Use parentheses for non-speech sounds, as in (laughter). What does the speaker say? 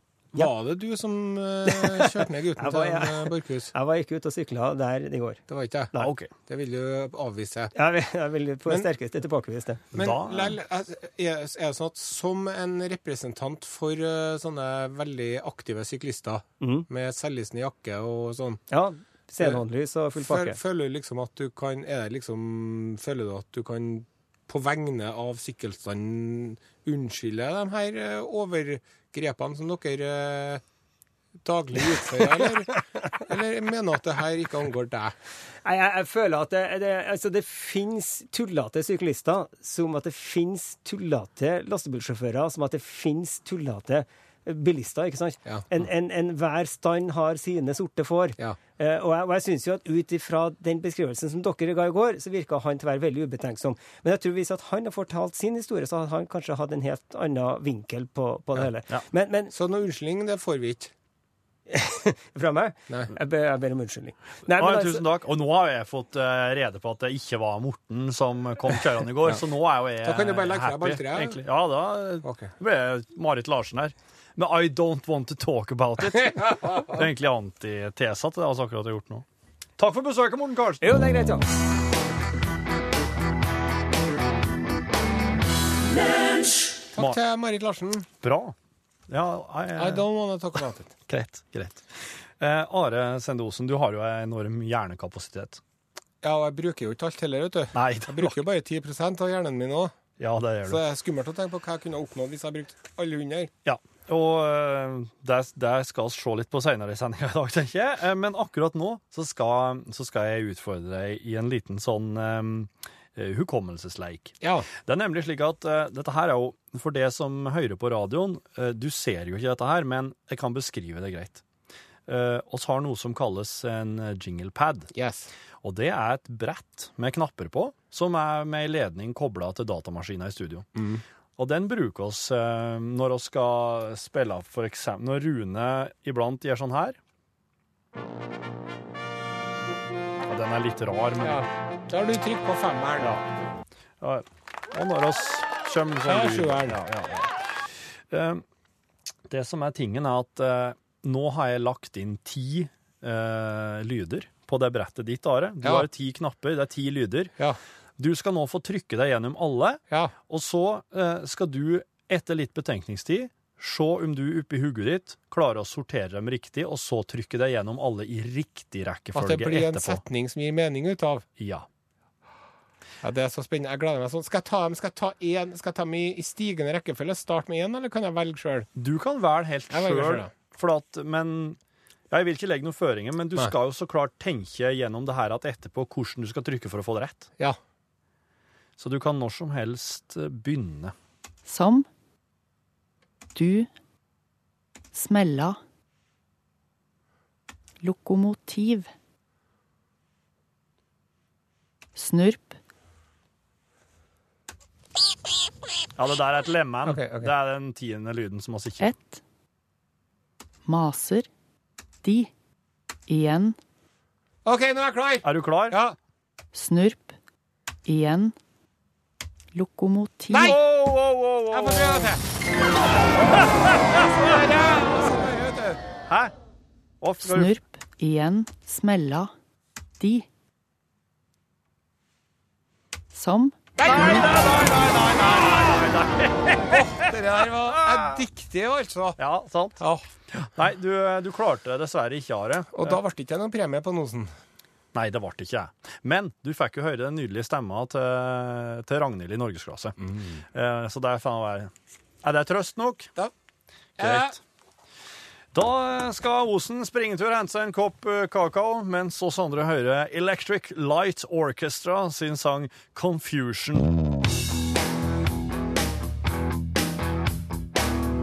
Morten, var det du som uh, kjørte ned gutten (laughs) var, til en, eh, Borchhus? jeg var ikke ute og sykla der i går. Det var ikke jeg. Ah, ok. Det vil du avvise. Jeg vil, jeg vil på det sterkeste tilbakevise det. Men Da- lell, er er det sånn at som en representant for uh, sånne veldig aktive syklister mm. med selvlysende jakke og sånn, Ja. Senhåndlys og full pakke. føler du liksom at du kan Er det liksom Føler du at du kan på vegne av sykkelstanden unnskylde de her eh, overgrepene som dere eh, daglig utfører, eller, (laughs) eller mener at det her ikke angår deg? Nei, jeg, jeg føler at det, det, altså det finnes tullete syklister, som at det finnes tullete lastebilsjåfører, som at det finnes tullete bilister, ikke sant? Ja. En, en, en hver stand har sine sorte får. Ja. Eh, og jeg, og jeg syns jo at ut ifra den beskrivelsen som dere ga i går, så virka han til å være veldig ubetenksom. Men jeg tror hvis at han har fortalt sin historie, så hadde han kanskje hatt en helt annen vinkel på, på det hele. ja. Men, men Så noe unnskyldning, det får vi ikke. (laughs) fra meg Nei. jeg, ber, jeg ber om unnskyldning. Nei, men altså- tusen takk. Og nå har jeg fått eh, rede på at det ikke var Morten som kom kjørende i går, (laughs) så nå er jo jeg Da kan du bare legge fra deg happy, balltreet. Ja, da okay. ble Marit Larsen her. Men I don't want to talk about it. (laughs) Det er egentlig antitesa til det altså akkurat har gjort nå. Takk for besøket, Morten Karlsen. Jo, det er greit, ja. Takk til Marit Larsen. Bra. Ja, jeg, I don't want to talk about it. (laughs) greit. greit. Eh, Are Sendosen, du har jo enorm hjernekapasitet. Ja, og jeg bruker jo ikke alt heller, vet du. Nei, Jeg bruker jo bare 10 av hjernen min òg. Ja, det gjør du. Så det er skummelt å tenke på hva jeg kunne oppnådd hvis jeg brukte alle 100. Ja. Og eh, det, det skal vi se litt på senere i sendinga i dag, tenker jeg. Eh, Men akkurat nå så skal, så skal jeg utfordre deg i en liten sånn um, hukommelsesleik. Ja. Det er nemlig slik at uh, dette her er jo for det som hører på radioen. uh, du ser jo ikke dette her, men jeg kan beskrive det greit. Uh, oss har noe som kalles en jinglepad. Yes. Og det er et brett med knapper på, som er med ei ledning kobla til datamaskina i studio. Og den bruker oss eh, når vi skal spille for eksempel Når Rune iblant gjør sånn her. Ja, den er litt rar, men Ja. Da har du trykk på femmeren. Ja. Ja, Og når oss kommer sånn Ja, lyd-. Ja, ja. Eh, Det som er tingen, er at eh, nå har jeg lagt inn ti eh, lyder på det brettet ditt, Are. Du har ti knapper, det er ti lyder. Ja. Du skal nå få trykke deg gjennom alle, Ja. og så eh, skal du etter litt betenkningstid se om du oppi hodet ditt klarer å sortere dem riktig, og så trykke deg gjennom alle i riktig rekkefølge etterpå. At det blir en setning som gir mening ut av. Ja. Ja, Det er så spennende. Jeg gleder meg sånn. Skal jeg ta dem skal jeg ta en, skal jeg ta dem i, i stigende rekkefølge? Start med én, eller kan jeg velge sjøl? Du kan velge helt sjøl, ja. men jeg vil ikke legge noen føringer, men du Nei. skal jo så klart tenke gjennom det her at etterpå hvordan du skal trykke for å få det rett. Ja. Så du kan når som helst eh, begynne. Som du smella lokomotiv snurp Ja, det der er et lemen. Okay, okay. Det er den tiende lyden som oss ikke Et maser de igjen OK, nå er jeg klar! Er du klar? Ja. snurp igjen lokomotiv Nei! Wow, wow, wow, Jeg får prøve til. Er er. Hæ? Snurp igjen smella de som Nei, nei, nei, nei, nei, nei, nei, Det der var dyktige, altså. Ja, sant? Ja. Nei, du, du klarte det dessverre ikke, Are. Og da ble det ikke noen premie på nosen. Nei, det ble ikke jeg. Men du fikk jo høre den nydelige stemma til, til Ragnhild i norgesklasse. Eh, så det faen være Er det trøst nok? Ja. Greit. Da skal Osen springe til å hente seg en kopp eh, kakao, mens oss andre hører Electric Light Orchestra sin sang Confusion.